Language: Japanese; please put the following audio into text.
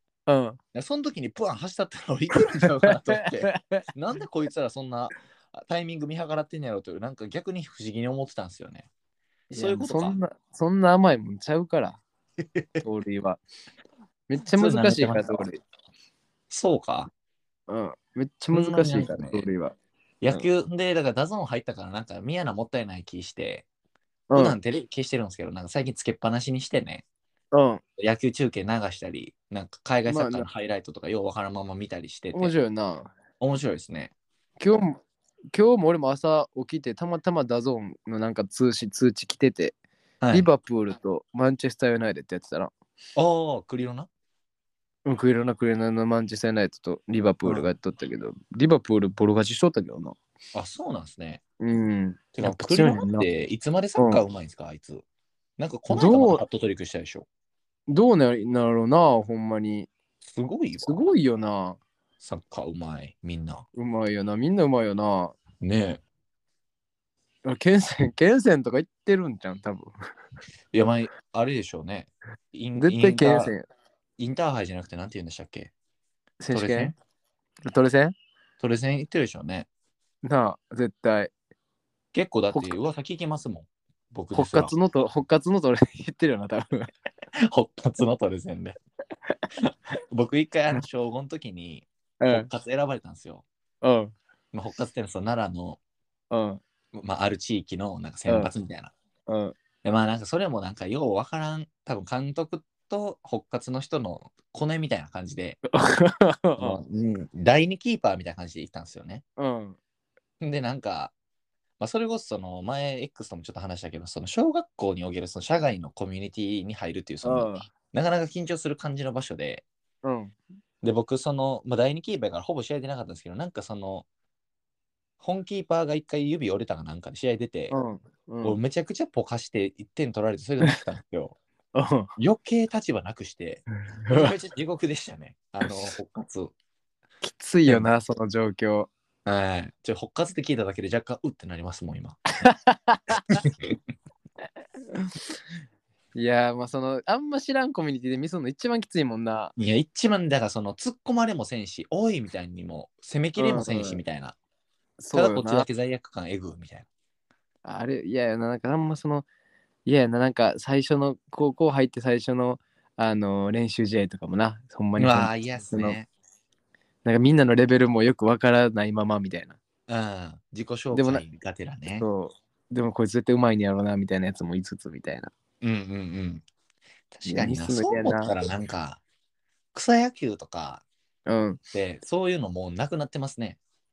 うんやその時にプアン走ったったら俺いけるんちゃうかなと思っ て。なんでこいつらそんなタイミング見計らってんやろうというなんか逆に不思議に思ってたんですよね。そういうことかやそんな、そんな甘いもんちゃうから、盗塁は。めっちゃ難しいから、そ盗うなん塁。そうか。うん。めっちゃ難しいかそんなら、に盗塁は。野球でだからダゾーン入ったからなんか宮名もったいない気して、う普ん。段テレビ消してるんですけどなんか最近つけっぱなしにしてねうん。野球中継流したりなんか海外サッカーのハイライトとかようわからんまま見たりしてて、面白いな。面白いですね。今日も、今日も俺も朝起きて、たまたまダゾーンのなんか通知、通知来てて、はいリ、バプールとマンチェスターユナイテッドやってたら、おお、クリロナうん、クイロナクイロナのマンチェスターユナイテッドとリバプールがやっとったけど、リバプールボロ勝ちしとったけどな。あ、そうなんですね。うん。てやか、っぱクリロ強いねんナなっていつまでサッカーうまいんですか、あいつ。なんかこの間どうまでハットトリックしたでしょ。どうなるなろうな、ほんまに。すごいよ。すごいよな。サッカーうまい、みんな。うまいよな。みんなうまいよな。ねあケンセン、 ケンセンとか言ってるんじゃん、多分。え。いや、まあ、あれでしょうね。イン絶対ケンセインターン。インターハイじゃなくて、なんて言うんでしたっけ選手トレセ権ントレセントレセン行ってるでしょうね。なあ、絶対。結構だってほっ噂聞きますもん。僕で北すら活のと、北活のトレ言ってるよな、多分。 北活のトレセンで。僕一回、あの、小5の時にう北ん。活選ばれたんですよ。うん。まあ、北活ってのはその奈良の、うん。まあ、ある地域のなんか選抜みたいな。うん。でまあなんかそれもなんかようわからん多分監督と北活の人のコネみたいな感じで、もううん第二キーパーみたいな感じで行ったんですよね。うん。でなんか、まあ、それこそその前 X ともちょっと話したけどその小学校におけるその社外のコミュニティに入るっていうその、なかなか緊張する感じの場所でうん。で僕その、まあ、第二キーパーやからほぼ試合出なかったんですけどなんかその本キーパーが一回指折れたかなんかで試合出て、うん。う俺ん。めちゃくちゃポカして1点取られてそれで負けたんですよ。 うん余計立場なくして、めちゃめちゃ地獄でしたね。 あの、北活。きついよな、その状況。はい。ちょ、北活って聞いただけで若干、うってなりますもん、今。いやー、まあその、あんま知らんコミュニティでミスるの一番きついもんな。いや、一番、だから、その、突っ込まれもせんし、おいみたいにも、攻めきれもせんうんうし、んみたいな。そたうだ、よこっちなだけ罪悪感えぐう、みたいな。あれ、いややな、なんかあんまその、いややな、なんか最初の、高校入って最初の、あのー練習試合とかもな、ほんまにうこうわー、嫌っすね。なんかみんなのレベルもよくわからないままみたいな。うん。自己紹でもな介がてらね。そう。でもこいつ絶対うまいんやろなみたいなやつも5つみたいな。うんうんうん。確かにな、いやミスそのう嫌思なったら、なんか、草野球とか、うん。で、そういうのもうなくなってますね。